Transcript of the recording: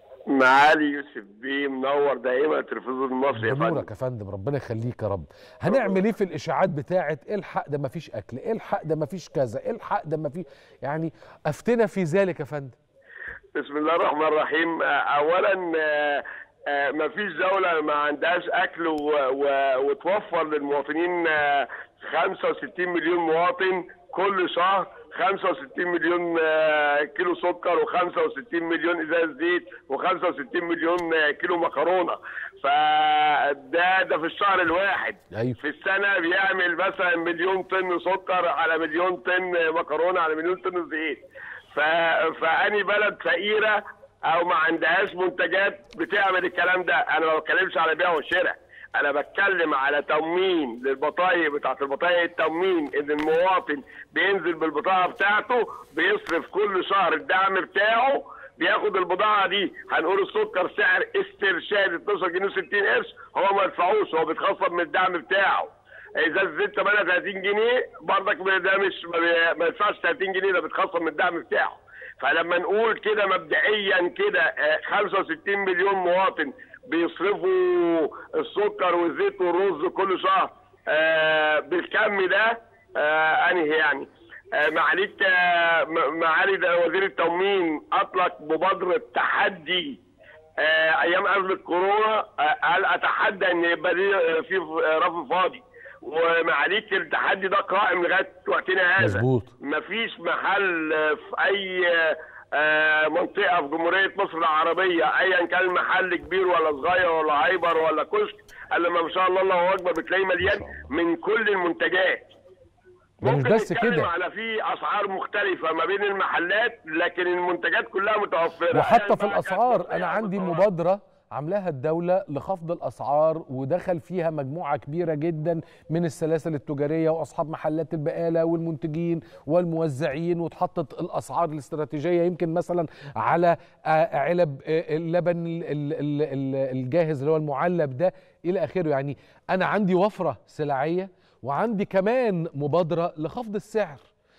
معالي يوسف بيه منور دائما التلفزيون المصري يا فندم. بنورك يا فندم ربنا يخليك يا رب. هنعمل إيه في الإشاعات بتاعه إلحق ده مفيش أكل إلحق ده مفيش كذا إلحق ده مفيش؟ يعني أفتنا في ذلك يا فندم. بسم الله الرحمن الرحيم. اولا ما فيش دولة ما عندهاش أكل و... و... وتوفر للمواطنين آه، 65 مليون مواطن كل شهر 65 مليون آه، كيلو سكر و65 مليون إزاز زيت و65 مليون آه، كيلو مكرونة. فده ده في الشهر الواحد. أيوه. في السنة بيعمل مثلا مليون طن سكر على مليون طن مكرونة على مليون طن زيت. ف... فأني بلد فقيرة أو ما عندهاش منتجات بتعمل الكلام ده. أنا ما بتكلمش على بيع وشراء. أنا بتكلم على تموين للبطايق بتاعت البطايق. التموين إن المواطن بينزل بالبطاقة بتاعته بيصرف كل شهر الدعم بتاعه. بياخد البضاعه دي هنقول السكر سعر استرشاد 12 جنيه و60 قرش. هو ما يدفعوش هو بيتخصم من الدعم بتاعه. إذا الزيت 38 جنيه برضك ده مش ما يدفعش 30 جنيه ده بيتخصم من الدعم بتاعه. فلما نقول كده مبدئيا كده آه، 65 مليون مواطن بيصرفوا السكر والزيت والرز كل شهر آه، بالكم ده آه، أنهي يعني؟ آه، معاليك آه، معالي وزير التموين أطلق مبادره تحدي آه، أيام قبل الكورونا آه، قال أتحدى إن يبقى آه، في آه، رف فاضي. ومعاليك التحدي ده قائم لغاية وقتنا هذا مظبوط. مفيش محل في أي آه، منطقة في جمهورية مصر العربية ايا كان محل كبير ولا صغير ولا هايبر ولا كشك إلا ما شاء الله الله أكبر بتلاقيه مليان من كل المنتجات ده مش ممكن بس كده على في أسعار مختلفة ما بين المحلات لكن المنتجات كلها متوفرة وحتى في الأسعار أنا عندي. مبادرة عاملاها الدولة لخفض الأسعار ودخل فيها مجموعة كبيرة جدا من السلاسل التجارية وأصحاب محلات البقالة والمنتجين والموزعين واتحطت الأسعار الاستراتيجية يمكن مثلا على آه، علب آه، اللبن ال- ال- ال- ال- الجاهز اللي هو المعلب ده إلى آخره. يعني أنا عندي وفرة سلعية وعندي كمان مبادرة لخفض السعر.